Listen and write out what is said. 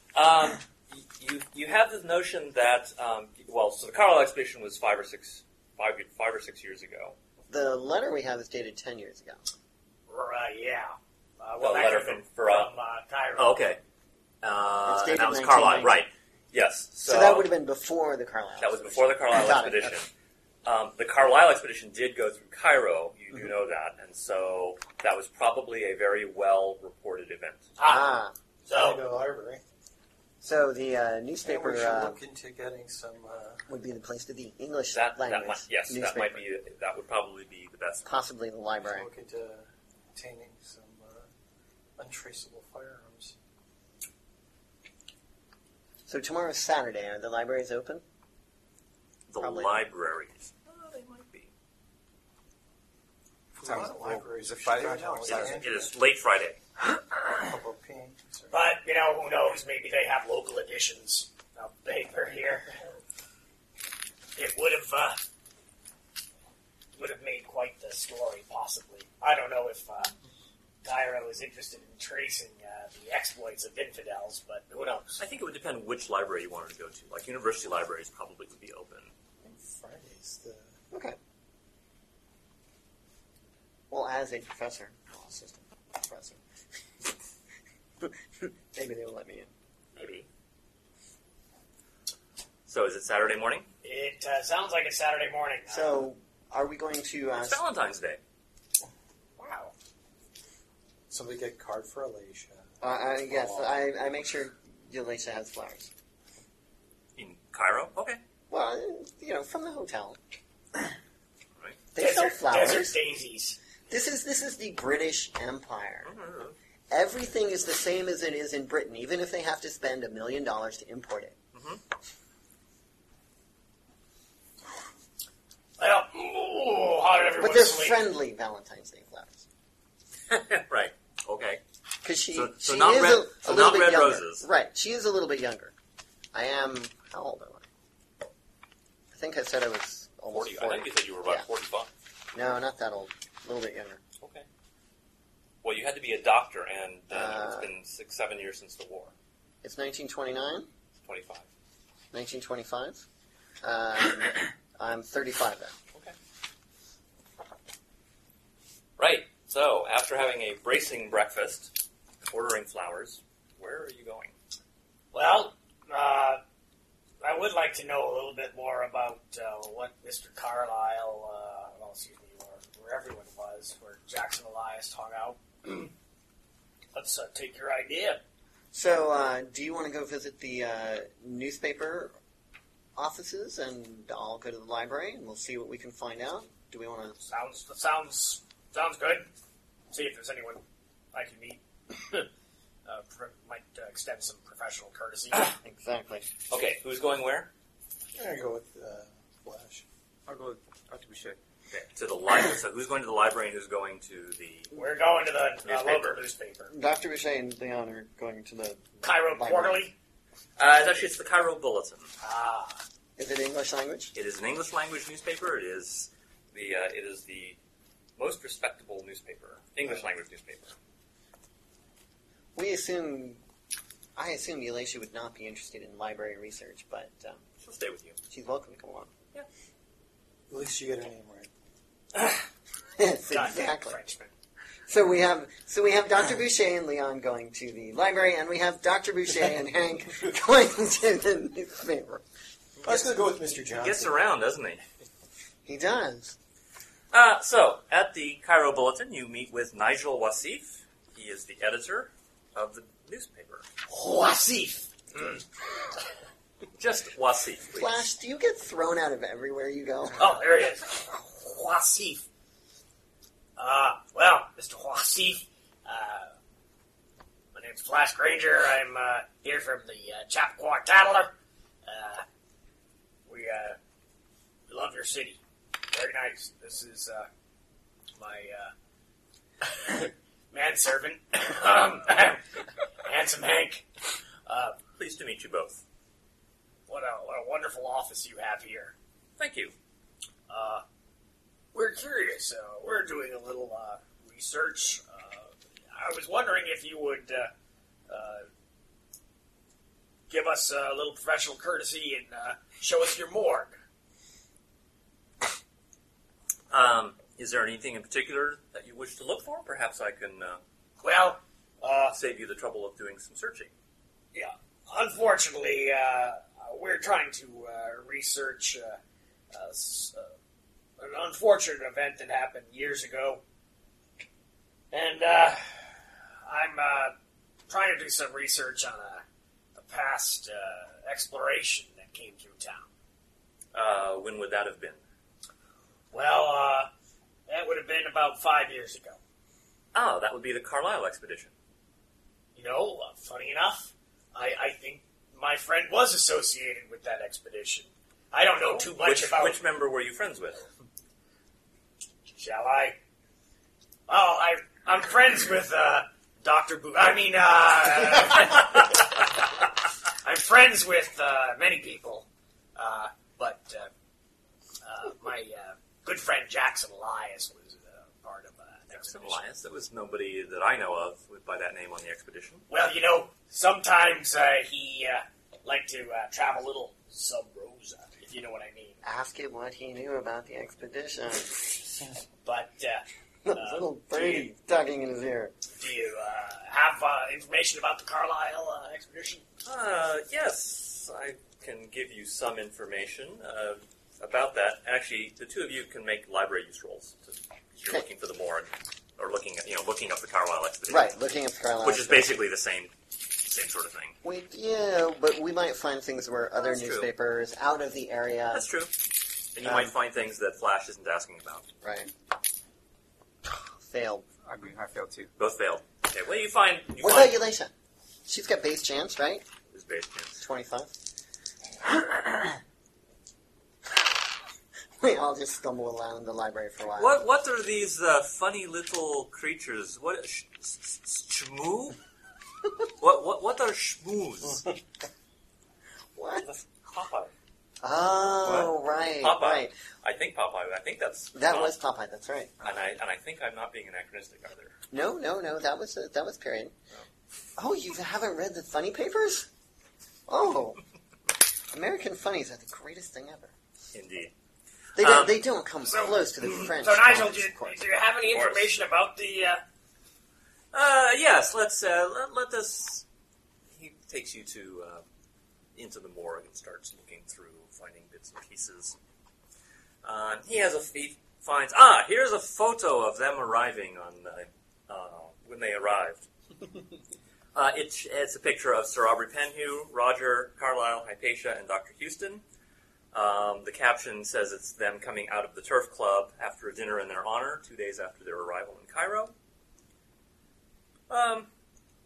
Um, y- you you have this notion that um, well, so the Carlisle expedition was five or six five five or six years ago. The letter we have is dated ten years ago. Right, yeah. Uh, well, The that letter could from be Farah. from uh, Cairo. Oh, okay. Uh, It's dated and that was 1990. Carlisle, right? Yes. So, that would have been before the Carlisle. That was before the Carlisle Got it, expedition. Um, the Carlisle expedition did go through Cairo. You do know that, and so that was probably a very well reported event. Uh-huh. Ah, Ah, Oh. so, Idaho Library. so the uh, Maybe we newspaper should uh, look into getting some. Uh, would be the place to be. English That, language. that might, yes, newspaper. that might be that would probably be the best. possibly the library. look into obtaining some uh, untraceable firearms. So tomorrow's Saturday. Are the libraries open? The Probably. libraries. Oh, they might be. If we Sounds want cool. libraries, Is it we should Friday? go It It down to is, it Alexandria. is late Friday. Public opinion. Sorry. but, you know, who knows? Maybe they have local editions of paper here. It would have, uh, would have made quite the story, possibly. I don't know if, uh, Cairo is interested in tracing, uh, the exploits of infidels, but who knows? I think it would depend which library you wanted to go to. Like university libraries probably would be open. I think Friday's the. Okay. Well, as a professor, well, assistant professor, maybe they will let me in. Maybe. So is it Saturday morning? It, uh, sounds like a Saturday morning. So, are we going to? Uh, It's Valentine's Day. wow. Somebody get card for Alicia. uh, uh, yes, I, I make sure Yalisha has flowers. In Cairo? Okay. Well, you know, from the hotel. Right. They sell Desert- Desert flowers. daisies. This is this is the British Empire. I don't know. Everything is the same as it is in Britain, even if they have to spend a million dollars to import it. Well, ooh, how did everyone But they're sleep? friendly Valentine's Day flowers. right. Okay. Because she, So- so she not is red- a, a so little not bit red younger. roses. Right. She is a little bit younger. I am. How old am I? I think I said I was almost 40. I think you said you were about Yeah. 45. No, not that old. A little bit younger. Okay. Well, you had to be a doctor, and uh, it's Uh, been six, seven years since the war. It's 1929, It's 25. 1925. Um, I'm 35 now. Right. So, after having a bracing breakfast, ordering flowers, where are you going? Well, uh, I would like to know a little bit more about uh, what Mr. Carlisle, uh, well, excuse me, where, where everyone was, where Jackson Elias hung out. Let's uh, take your idea. So, uh, do you want to go visit the uh, newspaper offices, and I'll go to the library, and we'll see what we can find out. Do we want to? Sounds sounds sounds good. See if there's anyone I can meet. uh, pro might uh, extend some professional courtesy. Exactly. Okay, who's going where? I go with uh, Flash. I'll go. I'll do shit. Okay, to the library. So who's going to the library and who's going to the? We're going to the uh, Newspaper. local newspaper, Doctor Boucher and Leon are going to the. Cairo Library. Quarterly. Uh, it's actually, it's the Cairo Bulletin. Ah, Is it English language? It is an English language newspaper. It is the uh, it is the most respectable newspaper, English language newspaper. We assume. I assume Elisha would not be interested in library research, but um, She'll stay with you. she's welcome to come along. At least you get her name right. yes, goddamn exactly. Frenchman. So we have so we have Dr. Boucher and Leon going to the library, and we have Dr. Boucher and Hank going to the newspaper. I was going to go with Mr. He gets Johnson. around, doesn't he? He does. Uh, so, at the Cairo Bulletin, you meet with Nigel Wasif. He is the editor of the newspaper. Hmm. Wasif. Just Wasif, please. Flash, do you get thrown out of everywhere you go? Oh, there he is. Wasif. Ah, well, Mr. Wasif, uh, my name's Flash Granger. I'm uh, here from the uh, Chappaqua Tattler. Uh, we, uh, we love your city. Very nice. This is uh, my uh, manservant, um, Handsome Hank. Uh, Pleased to meet you both. what, a, what a wonderful office you have here. Thank you. Uh, we're curious. Uh, we're doing a little uh, research. Uh, I was wondering if you would uh, uh, give us a little professional courtesy and uh, show us your morgue. Um, is there anything in particular that you wish to look for? Perhaps I can uh, Well, uh, save you the trouble of doing some searching. unfortunately, uh, we're trying to uh, research uh, uh, s- uh, an unfortunate event that happened years ago, and uh, I'm uh, trying to do some research on a, a past uh, exploration that came through town. Uh, when would that have been? Well, uh, that would have been about five years ago. Ah, that would be the Carlisle expedition. You know, uh, funny enough, I, I think my friend was associated with that expedition. I don't know too much which, about which member were you friends with? Shall I? Well, I I'm friends with uh, Doctor Boo. I mean, uh, I'm friends with uh, many people, uh, but uh, uh, my uh, good friend Jackson Elias was uh, part of uh, an Jackson expedition. Elias. There was nobody that I know of with, by that name on the expedition. Well, you know, sometimes uh, he uh, liked to uh, travel a little sub rosa, if you know what I mean. Ask him what he knew about the expedition. But uh, The little birdie tugging in his ear. do you uh, have uh, information about the Carlisle uh, expedition? Uh, yes, I can give you some information uh, about that. Actually, the two of you can make library use rolls. to- if You're Okay. looking for the morgue, or looking at you know looking up the Carlisle expedition, Right, looking at the Carlisle. Which is basically the same same sort of thing. We, yeah, but we might find things where other That's true. newspapers out of the area. That's true. And you Um, might find things that Flash isn't asking about. Right. Failed. I agree. I failed too. Both failed. Okay, well you find you What find about Elisha? She's got base chance, right? this base chance. 25. we all just stumble around in the library for a while. What what are these uh, funny little creatures? What sh- sh- sh- shmoo? what what what are shmoos? What? Popeye. Oh, right. Popeye. Right. I think Popeye. I think that's That not- was Popeye, that's right. and I and I think I'm not being anachronistic either. No, no, no, that was uh, that was period. Oh, you haven't read the funny papers? Oh. American funnies are the greatest thing ever. Indeed. They don't, Um, they don't come so- close to the French. So, Nigel, comics, do you, of course. do you have any Of course. information about the? Uh, Uh, yes. Let's uh, let, let us. He takes you to uh, into the morgue and starts looking through, finding bits and pieces. Uh, he has a he finds ah here's a photo of them arriving on uh, uh, when they arrived. uh, it's it's a picture of Sir Aubrey Penhew, Roger Carlyle, Hypatia, and Doctor Houston. Um, the caption says it's them coming out of the turf club after a dinner in their honor, two days after their arrival in Cairo. Um,